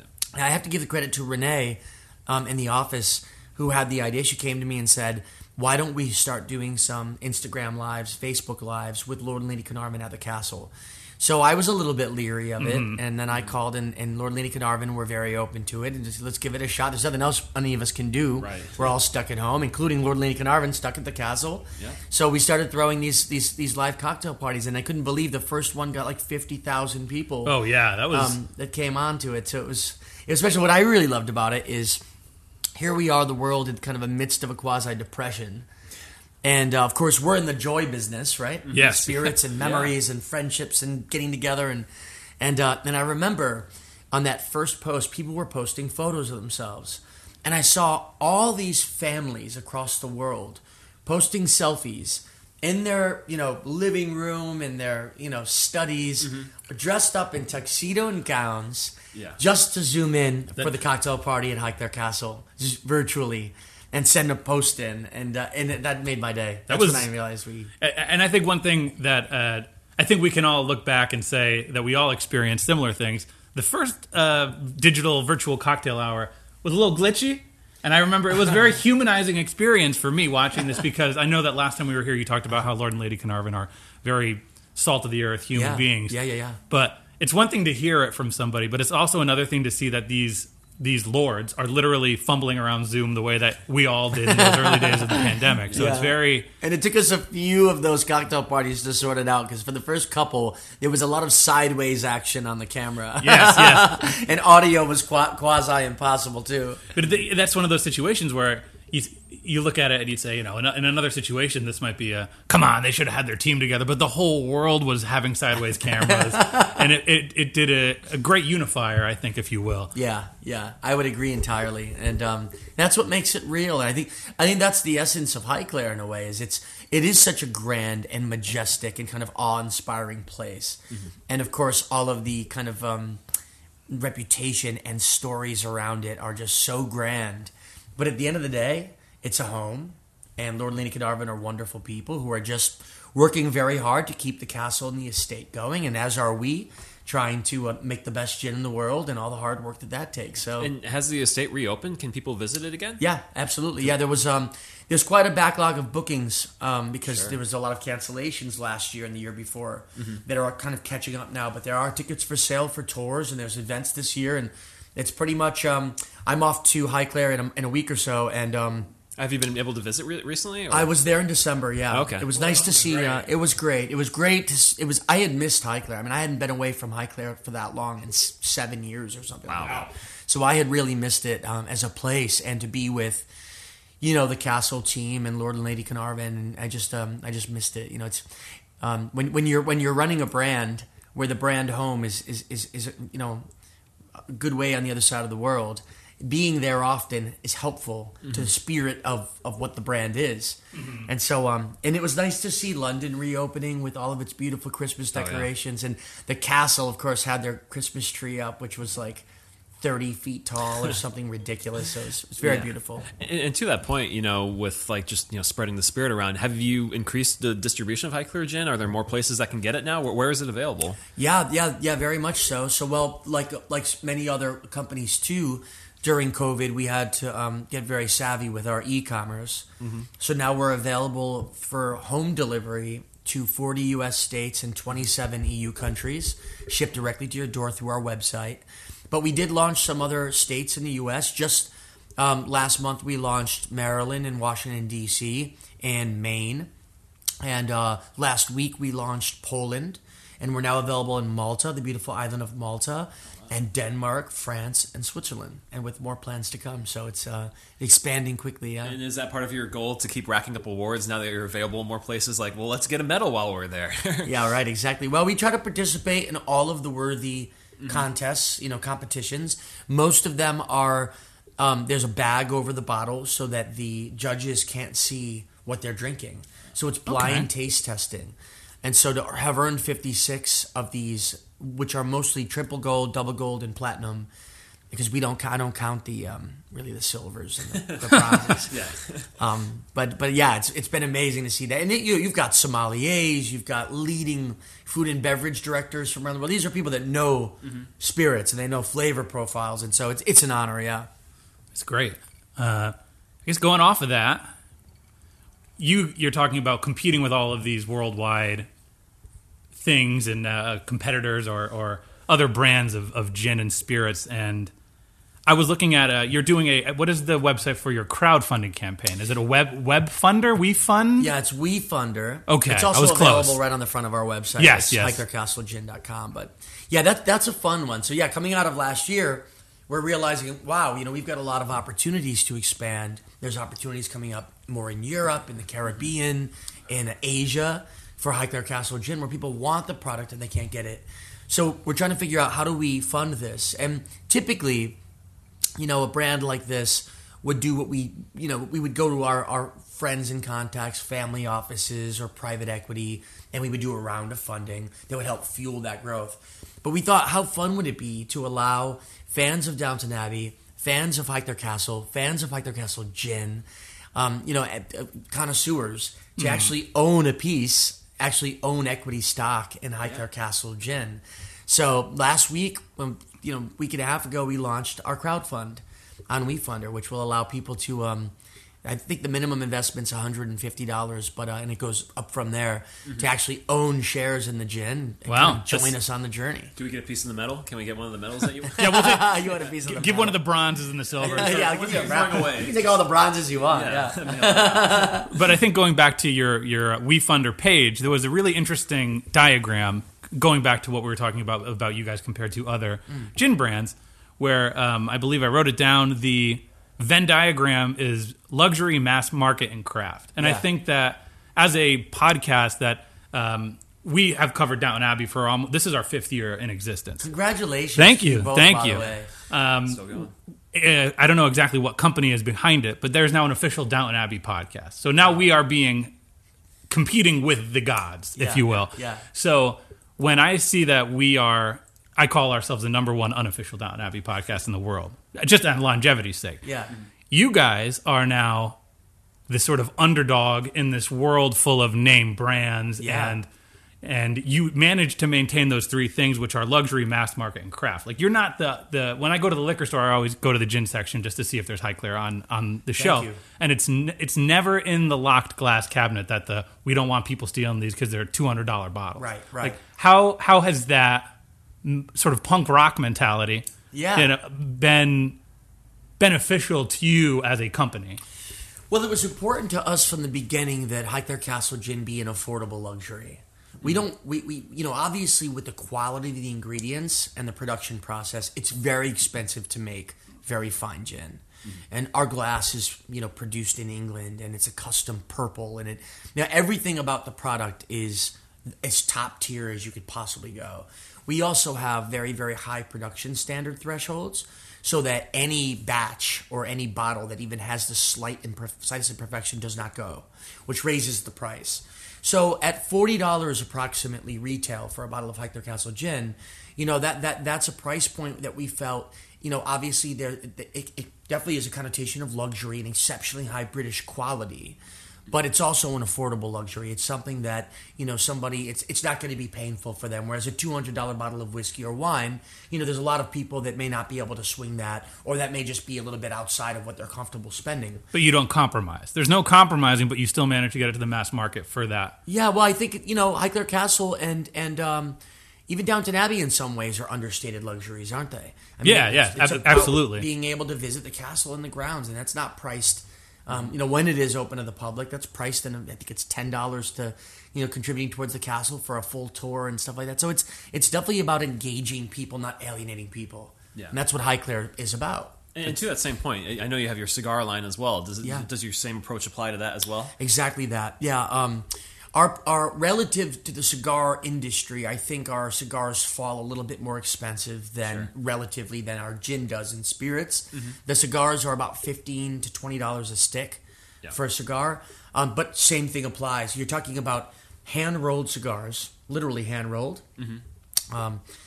I have to give the credit to Renee um, in the office who had the idea. She came to me and said, "Why don't we start doing some Instagram lives, Facebook lives with Lord and Lady Carnarvon at the castle?" So I was a little bit leery of it, and then I called, and, and Lord Lady Carnarvon were very open to it, and just let's give it a shot. There's nothing else any of us can do. Right. We're all stuck at home, including Lord Lady Carnarvon stuck at the castle. Yeah. So we started throwing these these these live cocktail parties, and I couldn't believe the first one got like fifty thousand people Oh yeah, that was um, that came onto it. So it was, especially. What I really loved about it is here we are, the world in kind of a midst of a quasi depression. And uh, of course, we're in the joy business, right? Yes. spirits and memories and friendships and getting together and and uh, and I remember on that first post, people were posting photos of themselves, and I saw all these families across the world posting selfies in their you know living room in their you know studies dressed up in tuxedo and gowns Yeah. just to zoom in for the cocktail party at Highclere Castle just virtually and send a post in and uh, and that made my day that's was- when I realized we And I think one thing that uh, I think we can all look back and say that we all experienced similar things. The first uh, digital virtual cocktail hour was a little glitchy. And I remember it was a very humanizing experience for me watching this because I know that last time we were here, you talked about how Lord and Lady Carnarvon are very salt of the earth human Yeah. beings. Yeah, yeah, yeah. But it's one thing to hear it from somebody, but it's also another thing to see that these these lords are literally fumbling around Zoom the way that we all did in those early days of the pandemic. So it's very And it took us a few of those cocktail parties to sort it out because for the first couple, there was a lot of sideways action on the camera. yes, yes. and audio was quasi impossible too. But that's one of those situations where you you look at it and you'd say, you know, in, a, in another situation, this might be a come on, they should have had their team together. But the whole world was having sideways cameras, and it, it, it did a, a great unifier, I think, if you will. Yeah, yeah, I would agree entirely, and um, that's what makes it real. And I think I think that's the essence of Highclere in a way. Is it's it is such a grand and majestic and kind of awe-inspiring place, and of course, all of the kind of um, reputation and stories around it are just so grand. But at the end of the day, it's a home, and Lord Lena Carnarvon are wonderful people who are just working very hard to keep the castle and the estate going, and as are we, trying to uh, make the best gin in the world and all the hard work that that takes. So. And has the estate reopened? Can people visit it again? yeah, absolutely. Yeah, there was um, there's quite a backlog of bookings um, because there was a lot of cancellations last year and the year before that are kind of catching up now. But there are tickets for sale for tours and there's events this year and it's pretty much. Um, I'm off to Highclere in a, in a week or so and um, Have you been able to visit re- recently? or- I was there in December. Yeah. Okay. It was nice to see. Uh, it was great. It was great. To, it was. I had missed Highclere. I mean, I hadn't been away from Highclere for that long in s- seven years or something. Wow. Like that. So I had really missed it um, as a place and to be with, you know, the castle team and Lord and Lady Carnarvon. And I just, um, I just missed it. You know, it's um, when when you're when you're running a brand where the brand home is is is, is you know a good way on the other side of the world. Being there often is helpful to the spirit of, of what the brand is, and so um and it was nice to see London reopening with all of its beautiful Christmas yeah. decorations, and the castle, of course, had their Christmas tree up, which was like thirty feet tall or something ridiculous. So it was, it very Yeah. beautiful. And, and to that point, you know, with like just you know spreading the spirit around, have you increased the distribution of Highclere Gin? Are there more places that can get it now? Where, where is it available? Yeah, yeah, yeah, very much so. So, well, like like many other companies too, during COVID, we had to um, get very savvy with our e-commerce. So now we're available for home delivery to 40 U.S. states and 27 EU countries, shipped directly to your door through our website. But we did launch some other states in the U.S. Just um, last month, we launched Maryland and Washington D.C. and Maine. And uh, last week we launched Poland, and we're now available in Malta, the beautiful island of Malta, and Denmark, France, and Switzerland, and with more plans to come. So it's uh, expanding quickly. Yeah. And is that part of your goal to keep racking up awards now that you're available in more places? Like, well, let's get a medal while we're there. Yeah, right, exactly. Well, we try to participate in all of the worthy contests, you know, competitions. Most of them are um, there's a bag over the bottle so that the judges can't see what they're drinking. So it's blind taste testing. And so to have earned 56 of these, which are mostly triple gold, double gold, and platinum, because we don't, I don't count the um, really the silvers and the, the bronzes. yeah. Um, but but yeah, it's it's been amazing to see that. And it, you you've got sommeliers, you've got leading food and beverage directors from around the world. These are people that know spirits and they know flavor profiles, and so it's it's an honor. Yeah. It's great. Uh, I guess going off of that, you you're talking about competing with all of these worldwide things and uh, competitors or, or other brands of, of gin and spirits. And I was looking at uh, you're doing a what is the website for your crowdfunding campaign? Is it a web web funder? We fund? Yeah, it's WeFunder. Okay, it's I also was available close. right on the front of our website. Yes, it's yes. HighclereCastleGin.com. But yeah, that that's a fun one. So yeah, coming out of last year, we're realizing, wow, you know, we've got a lot of opportunities to expand. There's opportunities coming up more in Europe, in the Caribbean, in Asia for Highclere Castle Gin, where people want the product and they can't get it. So we're trying to figure out how do we fund this. And typically, you know, a brand like this would do what we, you know, we would go to our, our friends and contacts, family offices, or private equity, and we would do a round of funding that would help fuel that growth. But we thought, how fun would it be to allow fans of Downton Abbey, fans of Highclere Castle, fans of Highclere Castle gin, um, you know, uh, uh, connoisseurs to actually own a piece, actually own equity stock in Highclere Castle gin. So last week, um, you know, week and a half ago, we launched our crowd fund on WeFunder, which will allow people to um, I think the minimum investment's one hundred and fifty dollars, but uh, and it goes up from there to actually own shares in the gin. and Wow. kind of join That's- us on the journey. Do we get a piece of the medal? Can we get one of the medals that you? Yeah, we'll take, you want a piece of the give one of the bronzes and the silvers. yeah, I'll give you a Throwing away. You can take all the bronzes you want. Yeah. But I think going back to your your WeFunder page, there was a really interesting diagram going back to what we were talking about about you guys compared to other gin brands, where um, I believe I wrote it down. The Venn diagram is luxury, mass market, and craft, and I think that as a podcast that um, we have covered Downton Abbey for almost this is our fifth year in existence. Congratulations. Thank to you, both, thank by the you. way. Still going. uh, I don't know exactly what company is behind it, but there's now an official Downton Abbey podcast. So now we are being competing with the gods, if you will. yeah. So when I see that we are, I call ourselves the number one unofficial Downton Abbey podcast in the world, just on longevity's sake. Yeah. You guys are now the sort of underdog in this world full of name brands Yeah. and and you manage to maintain those three things which are luxury mass market and craft like you're not the the when i go to the liquor store i always go to the gin section just to see if there's highclere on on the shelf you. and it's n- it's never in the locked glass cabinet that the we don't want people stealing these because they're $200 bottles Right, right. like how how has that sort of punk rock mentality Yeah. been beneficial to you as a company Well, it was important to us from the beginning that Highclere Castle Gin be an affordable luxury. We mm. don't, we, we, you know, obviously with the quality of the ingredients and the production process, it's very expensive to make very fine gin. Mm-hmm. And our glass is, you know, produced in England and it's a custom purple and it, now everything about the product is as top tier as you could possibly go. We also have very, very high production standard thresholds so that any batch or any bottle that even has the slight imperf- imperfection does not go, which raises the price. So at forty dollars approximately retail for a bottle of Highclere Castle gin, you know that that that's a price point that we felt. You know, obviously there it, it definitely is a connotation of luxury and exceptionally high British quality but it's also an affordable luxury. It's something that you know somebody. It's it's not going to be painful for them. Whereas a two hundred dollar bottle of whiskey or wine, you know, there's a lot of people that may not be able to swing that, or that may just be a little bit outside of what they're comfortable spending. but you don't compromise. There's no compromising, but you still manage to get it to the mass market for that. Yeah, well, I think you know Highclere Castle and and um, even Downton Abbey in some ways are understated luxuries, aren't they? I Yeah, yeah, it's- it's ab- absolutely. Being able to visit the castle and the grounds, and that's not priced. Um, you know, when it is open to the public, that's priced, and I think it's ten dollars to, you know, contributing towards the castle for a full tour and stuff like that. So it's it's definitely about engaging people, not alienating people. Yeah. and that's what Highclere is about. And, and to that same point, I- I know you have your cigar line as well. Does it, Yeah. does your same approach apply to that as well? Exactly that. Yeah. Um, our our relative to the cigar industry, I think our cigars fall a little bit more expensive than relatively than our gin does in spirits. The cigars are about fifteen to twenty dollars a stick Yeah. for a cigar. Um, but same thing applies. You're talking about hand rolled cigars, literally hand rolled. Um,